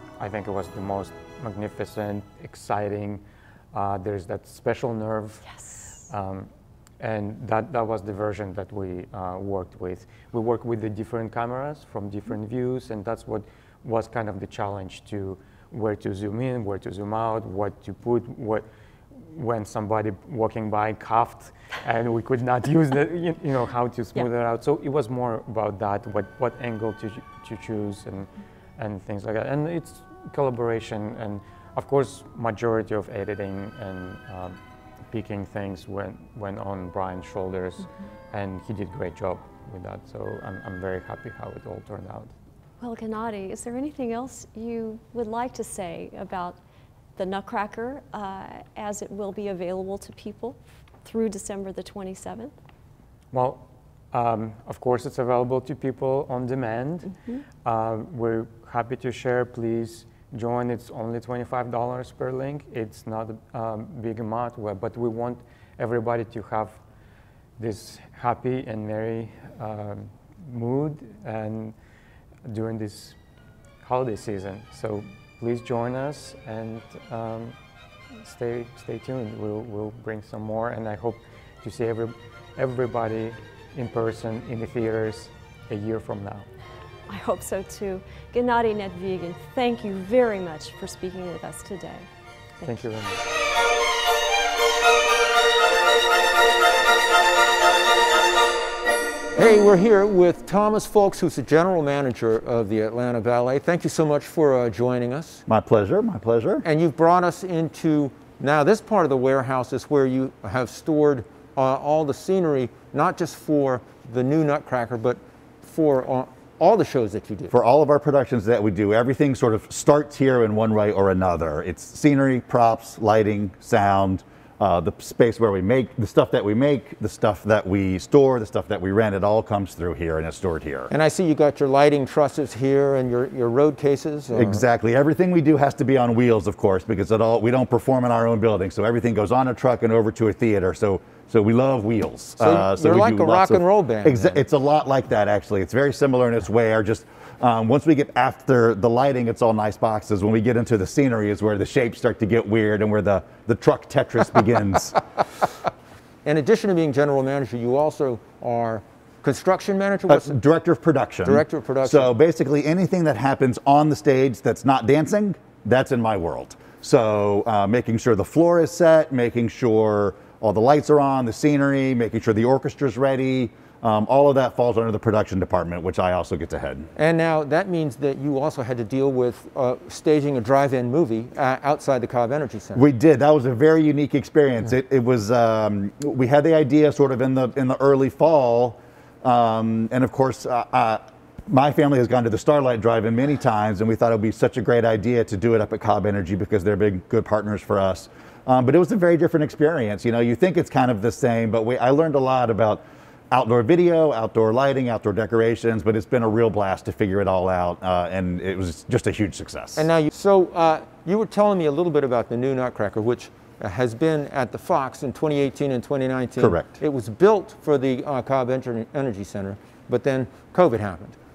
I think it was the most magnificent, exciting, uh, there's that special nerve. Yes. Um, and that, that was the version that we uh, worked with. We worked with the different cameras from different mm-hmm. views, and that's what was kind of the challenge to where to zoom in, where to zoom out, what to put, what when somebody walking by coughed and we could not use the, you, you, know, how to smooth yeah. it out. So it was more about that, what, what angle to, to choose and, and things like that. And it's collaboration and of course, majority of editing and um, picking things went, went on Brian's shoulders, mm -hmm. and he did a great job with that. So I'm, I'm very happy how it all turned out. Well, Gennady, is there anything else you would like to say about the Nutcracker uh, as it will be available to people through December the 27th? Well, um, of course, it's available to people on demand. Mm -hmm. uh, we're happy to share. Please join, it's only $25 per link. It's not a um, big amount, but we want everybody to have this happy and merry um, mood and during this holiday season. So please join us and um, stay stay tuned. We'll we'll bring some more, and I hope to see every everybody in person in the theaters a year from now. I hope so too. Gennady Nedvigin, thank you very much for speaking with us today. Thank, thank you very much. Hey, we're here with Thomas Folks, who's the general manager of the Atlanta Ballet. Thank you so much for uh, joining us. My pleasure, my pleasure. And you've brought us into now this part of the warehouse is where you have stored uh, all the scenery, not just for the new Nutcracker, but for uh, all the shows that you do. For all of our productions that we do, everything sort of starts here in one way or another. It's scenery, props, lighting, sound, uh, the space where we make the stuff that we make, the stuff that we store, the stuff that we rent, it all comes through here and it's stored here. And I see you got your lighting trusses here and your, your road cases. Or? Exactly. Everything we do has to be on wheels, of course, because it all we don't perform in our own building. So everything goes on a truck and over to a theater. So so we love wheels. So, uh, so you're like a rock and roll band. Exa- it's a lot like that, actually. It's very similar in its way. Or just um, once we get after the lighting, it's all nice boxes. When we get into the scenery, is where the shapes start to get weird and where the the truck Tetris begins. in addition to being general manager, you also are construction manager? Uh, director of production. Director of production. So basically, anything that happens on the stage that's not dancing, that's in my world. So uh, making sure the floor is set, making sure all the lights are on, the scenery, making sure the orchestra's ready. Um, all of that falls under the production department, which I also get to head. And now that means that you also had to deal with uh, staging a drive-in movie uh, outside the Cobb Energy Center. We did. That was a very unique experience. It, it was. Um, we had the idea sort of in the in the early fall, um, and of course, uh, uh, my family has gone to the Starlight Drive-In many times, and we thought it would be such a great idea to do it up at Cobb Energy because they're big, good partners for us. Um, but it was a very different experience. You know, you think it's kind of the same, but we, I learned a lot about outdoor video, outdoor lighting, outdoor decorations. But it's been a real blast to figure it all out, uh, and it was just a huge success. And now, you, so uh, you were telling me a little bit about the new Nutcracker, which uh, has been at the Fox in 2018 and 2019. Correct. It was built for the uh, Cobb Energy Center, but then COVID happened.